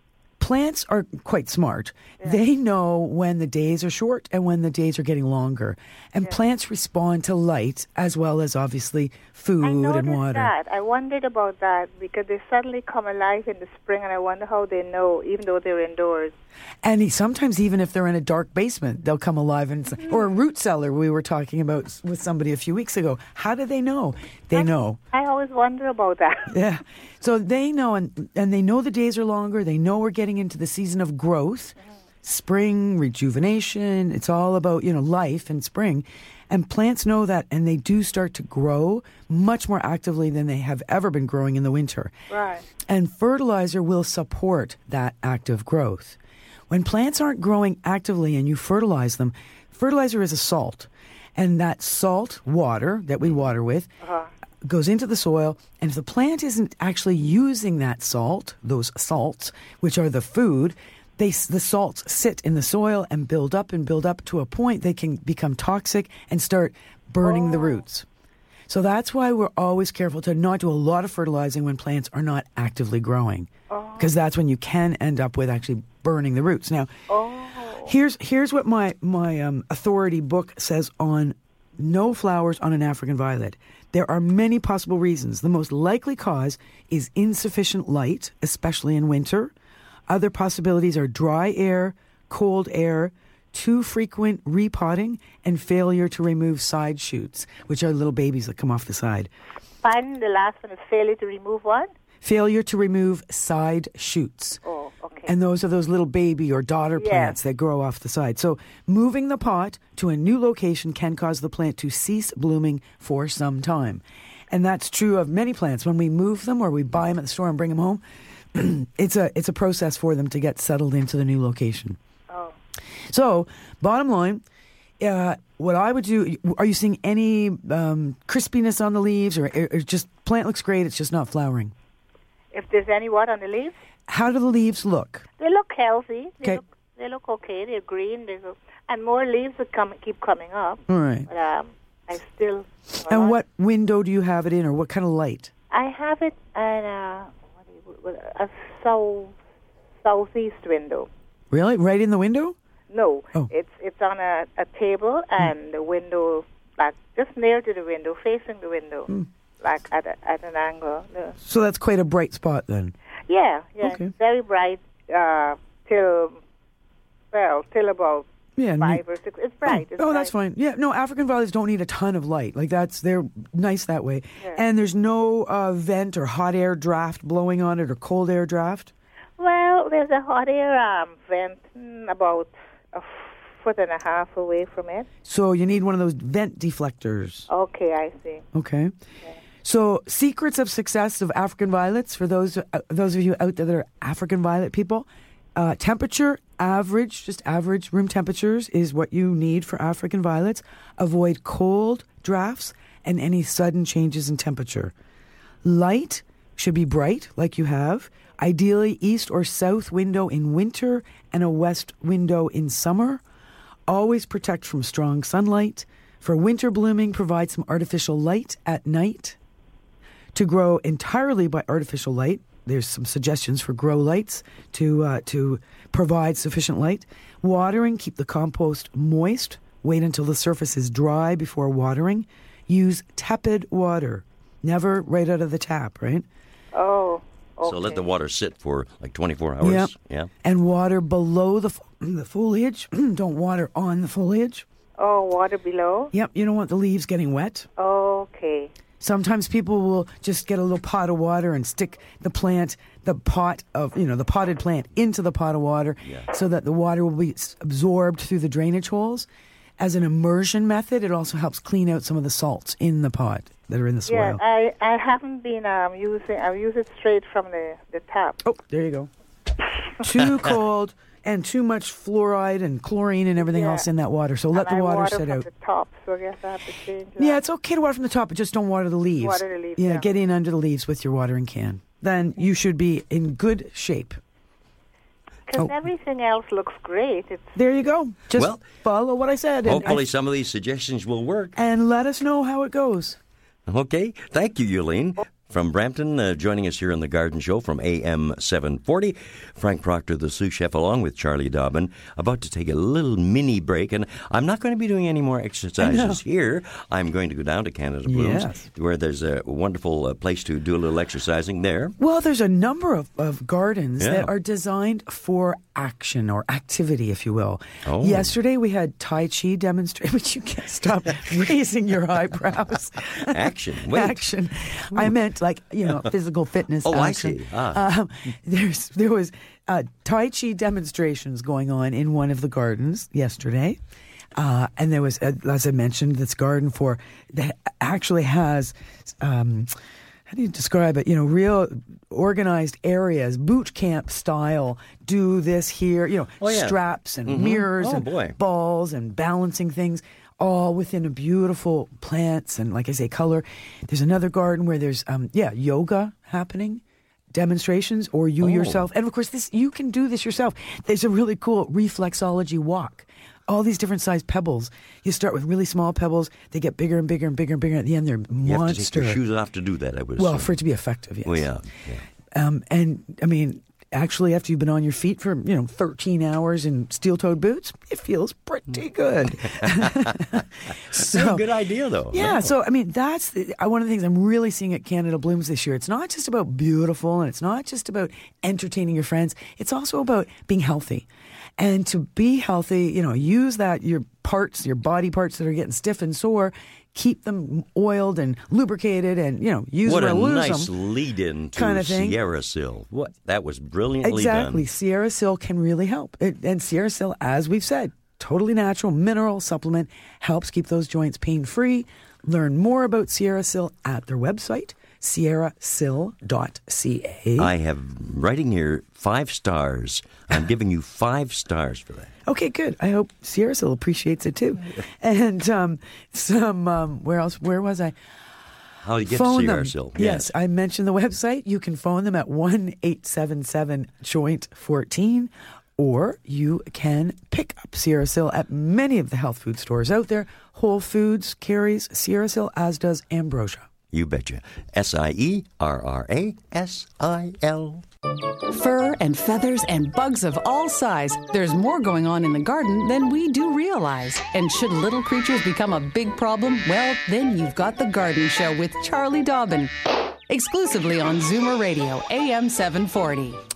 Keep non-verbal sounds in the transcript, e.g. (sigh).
plants are quite smart. They know when the days are short and when the days are getting longer. And plants respond to light as well as obviously food and noticed water. that. I wondered about that because they suddenly come alive in the spring, and I wonder how they know, even though they're indoors. And he- sometimes, even if they're in a dark basement, they'll come alive. And or a root cellar, we were talking about s- with somebody a few weeks ago. How do they know? They know. I always wonder about that. (laughs) Yeah. So they know, and and they know the days are longer. They know we're getting into the season of growth, spring rejuvenation. It's all about you know life and spring, and plants know that, and they do start to grow much more actively than they have ever been growing in the winter. (laughs) Right. And fertilizer will support that active growth. When plants aren't growing actively and you fertilize them, fertilizer is a salt. And that salt, water that we water with, goes into the soil. And if the plant isn't actually using that salt, those salts, which are the food, they, s- the salts sit in the soil and build up and build up to a point they can become toxic and start burning the roots. So that's why we're always careful to not do a lot of fertilizing when plants are not actively growing. Because that's when you can end up with actually burning the roots. Now, here's here's what my my um, authority book says on no flowers on an African violet. There are many possible reasons. The most likely cause is insufficient light, especially in winter. Other possibilities are dry air, cold air, too frequent repotting, and failure to remove side shoots, which are little babies that come off the side. Pardon, the last one is failure to remove one. Failure to remove side shoots. Oh, okay. And those are those little baby or daughter Yeah. plants that grow off the side. So moving the pot to a new location can cause the plant to cease blooming for some time. And that's true of many plants. When we move them or we buy them at the store and bring them home, (clears throat) it's a it's a process for them to get settled into the new location. Oh. So, bottom line, uh, what I would do, are you seeing any um, crispiness on the leaves or, or just plant looks great, it's just not flowering? If there's any what on the leaves, How do the leaves look? they look healthy. They Okay. look, they look okay. They're green. They look, and more leaves will come keep coming up. All right. But um, I still. And what window do you have it in or what kind of light? I have it in a, what do you- what- a south southeast window. Really? Right in the window? No, Oh. it's it's on a, a table Hmm. and the window, like just near to the window, facing the window, Hmm. like at a, at an angle. No. So that's quite a bright spot then. Yeah, yeah, it's very bright uh, till well till about Yeah. and five you- or six. It's bright. Oh, it's oh, bright. that's fine. Yeah, no, African violets don't need a ton of light. Like that's they're nice that way. And there's no uh, vent or hot air draft blowing on it or cold air draft. Well, there's a hot air um, vent mm, about a foot and a half away from it. So you need one of those vent deflectors. Okay, I see. Okay. So, secrets of success of African violets for those uh, those of you out there that are African violet people. Uh, temperature average, just average room temperatures is what you need for African violets. Avoid cold drafts and any sudden changes in temperature. Light should be bright, like you have. Ideally, east or south window in winter and a west window in summer. Always protect from strong sunlight. For winter blooming, provide some artificial light at night. To grow entirely by artificial light, there's some suggestions for grow lights to uh, to provide sufficient light. Watering, keep the compost moist. Wait until the surface is dry before watering. Use tepid water, never right out of the tap, right? Oh, So let the water sit for like 24 hours. Yep. Yeah. And water below the fo- (clears throat) the foliage. (clears throat) Don't water on the foliage. oh, water below. Yep, you don't want the leaves getting wet. Okay. Sometimes people will just get a little pot of water and stick the plant, the pot of, you know, the potted plant into the pot of water so that the water will be s- absorbed through the drainage holes. As an immersion method, it also helps clean out some of the salts in the pot that are in the soil. Yeah, I, I haven't been um, using. I use it straight from the, the tap. Oh, there you go. (laughs) too cold and too much fluoride and chlorine and everything Yeah. else in that water. So let and the I water, water sit from out. the top, so I guess I have to change. Yeah, it's okay to water from the top, but just don't water the leaves. Water the leaves, Yeah, yeah. get in under the leaves with your watering can. Then you should be in good shape. Because Oh. everything else looks great. It's There you go. Just Well, follow what I said. and- Hopefully, some of these suggestions will work. And let us know how it goes. Okay. Thank you, Eileen. from Brampton, uh, joining us here on the Garden Show from AM 740. Frank Proctor, the sous chef, along with Charlie Dobbin, about to take a little mini break. And I'm not going to be doing any more (laughs) exercises here. I'm going to go down to Canada Blooms, Yes. where there's a wonderful uh, place to do a little exercising there. Well, there's a number of, of gardens Yeah. that are designed for action or activity, if you will. Oh. Yesterday we had Tai Chi demonstrate, (laughs) but you can't (laughs) stop raising your eyebrows. Action. Wait. Action. I meant like, you know, physical fitness. Oh, I action. see. Ah. Um, (laughs) there's, there was uh, Tai Chi demonstrations going on in one of the gardens yesterday. Uh, and there was, uh, as I mentioned, this garden for that actually has, um, how do you describe it? You know, real organized areas, boot camp style. Do this here, you know, Oh, yeah. straps and Mhm. mirrors Oh, and boy. balls and balancing things all within a beautiful plants and like i say color there's another garden where there's um yeah yoga happening demonstrations or you Oh. yourself and of course this you can do this yourself there's a really cool reflexology walk all these different sized pebbles you start with really small pebbles they get bigger and bigger and bigger and bigger at the end they're You have to monster take your shoes off to do that, I would well assume. for it to be effective yes Well, yeah. um, and I mean, actually, after you've been on your feet for you know 13 hours in steel-toed boots, it feels pretty (laughs) good. (laughs) Yeah, good idea, though. Yeah, so I mean, that's the, uh, one of the things I'm really seeing at Canada Blooms this year. It's not just about beautiful, and it's not just about entertaining your friends. It's also about being healthy, and to be healthy, you know, use that your parts, your body parts that are getting stiff and sore. Keep them oiled and lubricated, and you know, use what them a or lose nice them. lead in to kinda thing. Sierra Sil. What that was brilliantly Exactly. done. Sierra Sil can really help. It, and Sierra Sil, as we've said, totally natural mineral supplement helps keep those joints pain free. Learn more about Sierra Sil at their website, sierrasil.ca. I have writing here five stars. I'm giving you five stars for that. Okay, good. I hope Sierra Sil appreciates it too. (laughs) And um, some, um, where else? Where was I? How you get phone to Sierra them. Sil? Yes, I mentioned the website. You can phone them at 1 877 Joint 14, or you can pick up Sierra Sil at many of the health food stores out there. Whole Foods carries Sierra Sil, as does (laughs) Ambrosia. You betcha. S I E R R A S I L. Fur and feathers and bugs of all size. There's more going on in the garden than we do realize. And should little creatures become a big problem, well, then you've got The Garden Show with Charlie Dobbin. Exclusively on Zoomer Radio, AM 740.